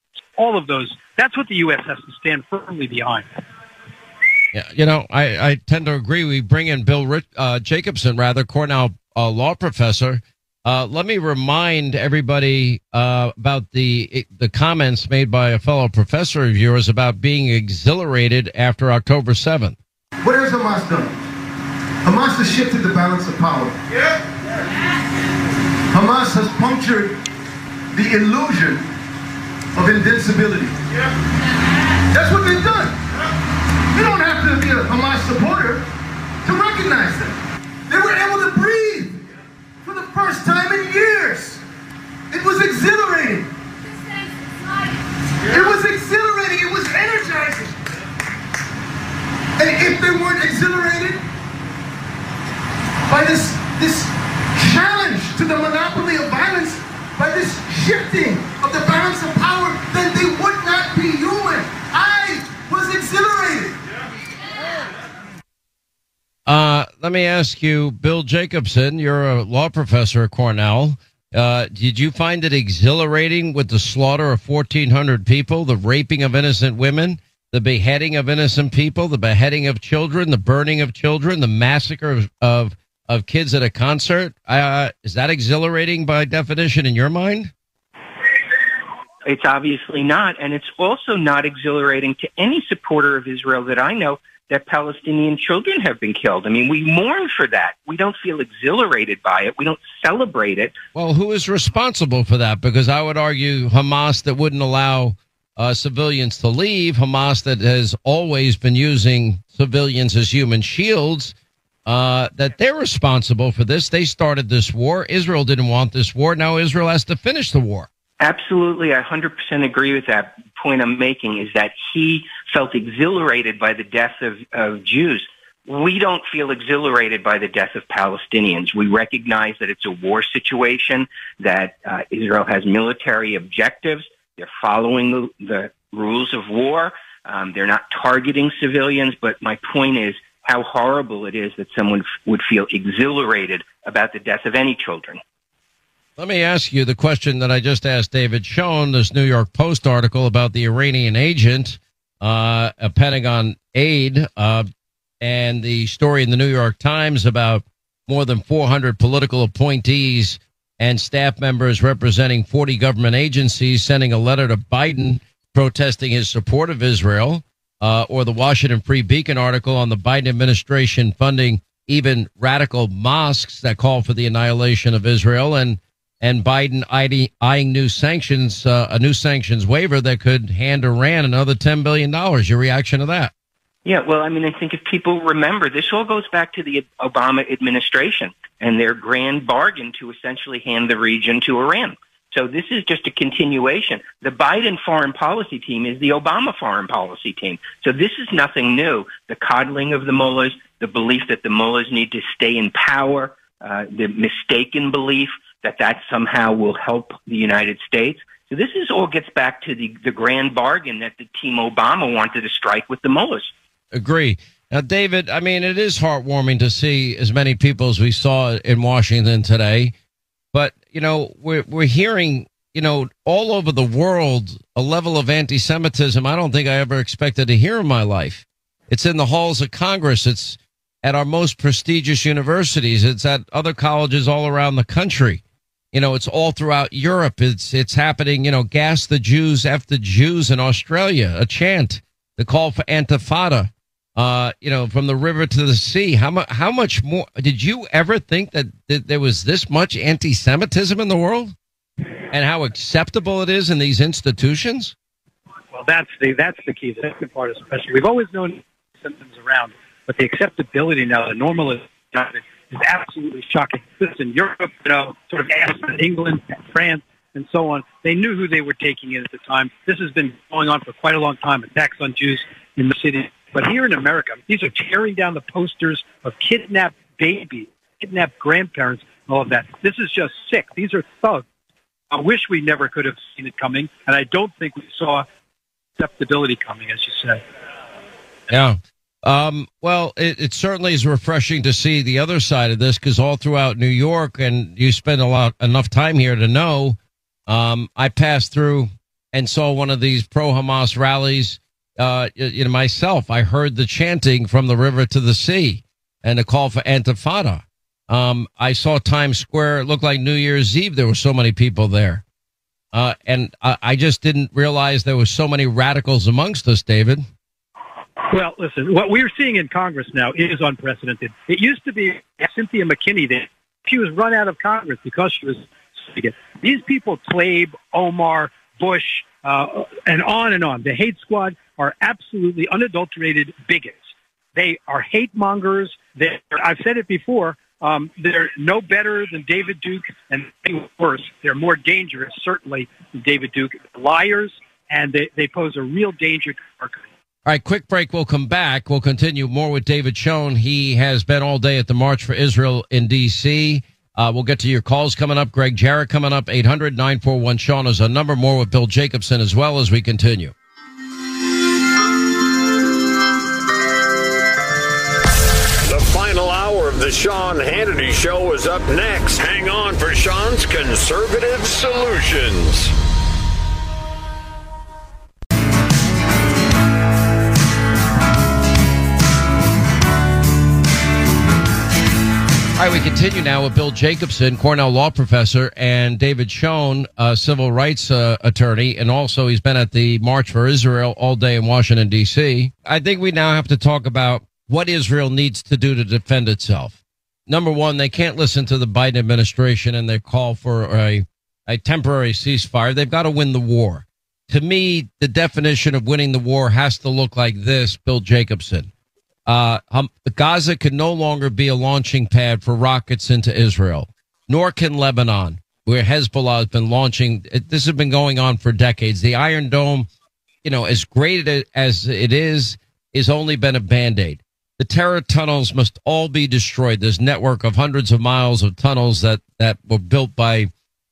All of those. That's what the U.S. has to stand firmly behind. Yeah, you know, I, I tend to agree. We bring in Bill Rich, uh, Jacobson, rather, Cornell uh, law professor. Uh, let me remind everybody uh, about the the comments made by a fellow professor of yours about being exhilarated after October 7th. What has Hamas done? Hamas has shifted the balance of power. Yeah. Hamas has punctured the illusion of invincibility. Yeah. That's what they've done. You don't have to be a Hamas supporter to recognize that. They were able to breathe for the first time in years. It was exhilarating. It was exhilarating. It was energizing. And if they weren't exhilarated by this, this challenge to the monopoly of violence, by this shifting of the balance of power, then they would not be human. I was exhilarated. Uh, let me ask you, Bill Jacobson, you're a law professor at Cornell. Uh, did you find it exhilarating with the slaughter of 1,400 people, the raping of innocent women, the beheading of innocent people, the beheading of children, the burning of children, the massacre of, of, of kids at a concert? Uh, is that exhilarating by definition in your mind? It's obviously not. And it's also not exhilarating to any supporter of Israel that I know that Palestinian children have been killed. I mean, we mourn for that. We don't feel exhilarated by it. We don't celebrate it. Well, who is responsible for that? Because I would argue Hamas that wouldn't allow uh, civilians to leave, Hamas that has always been using civilians as human shields, uh, that they're responsible for this. They started this war. Israel didn't want this war. Now Israel has to finish the war. Absolutely, I 100% agree with that point I'm making is that he felt exhilarated by the death of, of Jews. We don't feel exhilarated by the death of Palestinians. We recognize that it's a war situation, that uh, Israel has military objectives. They're following the, the rules of war. Um, they're not targeting civilians, but my point is how horrible it is that someone f- would feel exhilarated about the death of any children. Let me ask you the question that I just asked David Schoen, this New York Post article about the Iranian agent, uh, a Pentagon aide, uh, and the story in the New York Times about more than 400 political appointees and staff members representing 40 government agencies sending a letter to Biden protesting his support of Israel, uh, or the Washington Free Beacon article on the Biden administration funding even radical mosques that call for the annihilation of Israel and and Biden eyeing, new sanctions, uh, a new sanctions waiver that could hand Iran another $10 billion. Your reaction to that? Yeah, well, I mean, I think if people remember, this all goes back to the Obama administration and their grand bargain to essentially hand the region to Iran. So this is just a continuation. The Biden foreign policy team is the Obama foreign policy team. So this is nothing new. The coddling of the mullahs, the belief that the mullahs need to stay in power, uh, the mistaken belief that that somehow will help the United States. So this is all gets back to the, the grand bargain that the team Obama wanted to strike with the mullahs. Agree. Now, David, I mean, it is heartwarming to see as many people as we saw in Washington today. But, you know, we're, we're hearing, you know, all over the world a level of anti Semitism I don't think I ever expected to hear in my life. It's in the halls of Congress. It's at our most prestigious universities. It's at other colleges all around the country. You know, it's all throughout Europe. It's it's happening. You know, gas the Jews, f the Jews in Australia. A chant, the call for intifada. Uh, you know, from the river to the sea. How much? How much more? Did you ever think that, that there was this much anti-Semitism in the world, and how acceptable it is in these institutions? Well, that's the that's the key. The second part, especially, we've always known symptoms around, but the acceptability now, the normalization is absolutely shocking. Listen, Europe, you know, sort of England, France, and so on. They knew who they were taking in at the time. This has been going on for quite a long time. Attacks on Jews in the city, but here in America, these are tearing down the posters of kidnapped babies, kidnapped grandparents, all of that. This is just sick. These are thugs. I wish we never could have seen it coming, and I don't think we saw acceptability coming, as you said. Yeah. Um, well, it, it, certainly is refreshing to see the other side of this because all throughout New York, and you spend a lot enough time here to know. Um, I passed through and saw one of these pro Hamas rallies. Uh, you know, myself, I heard the chanting from the river to the sea and a call for intifada. Um, I saw Times Square. It looked like New Year's Eve. There were so many people there. Uh, and I, I just didn't realize there were so many radicals amongst us, David. Well, listen, what we're seeing in Congress now is unprecedented. It used to be Cynthia McKinney that she was run out of Congress because she was these people, Tlaib, Omar, Bush, uh, and on and on. The hate squad are absolutely unadulterated bigots. They are hate mongers. I've said it before. Um, they're no better than David Duke, and worse, they're more dangerous, certainly, than David Duke. Liars, and they, they pose a real danger to our country. All right, quick break. We'll come back. We'll continue more with David Schoen. He has been all day at the March for Israel in D.C. Uh, we'll get to your calls coming up. Gregg Jarrett coming up. 800 941 Sean is a number. More with Bill Jacobson as well as we continue. Of the Sean Hannity Show is up next. Hang on for Sean's conservative solutions. All right, we continue now with Bill Jacobson, Cornell law professor, and David Schoen, a civil rights uh, attorney, and also he's been at the March for Israel all day in Washington, D.C. I think we now have to talk about what Israel needs to do to defend itself. Number one, they can't listen to the Biden administration and their call for a, a temporary ceasefire. They've got to win the war. To me, the definition of winning the war has to look like this, Bill Jacobson. Uh, um, Gaza can no longer be a launching pad for rockets into Israel, nor can Lebanon, where Hezbollah has been launching. This has been going on for decades. The Iron Dome, you know, as great as it is, is only been a band aid. The terror tunnels must all be destroyed. This network of hundreds of miles of tunnels that, that were built by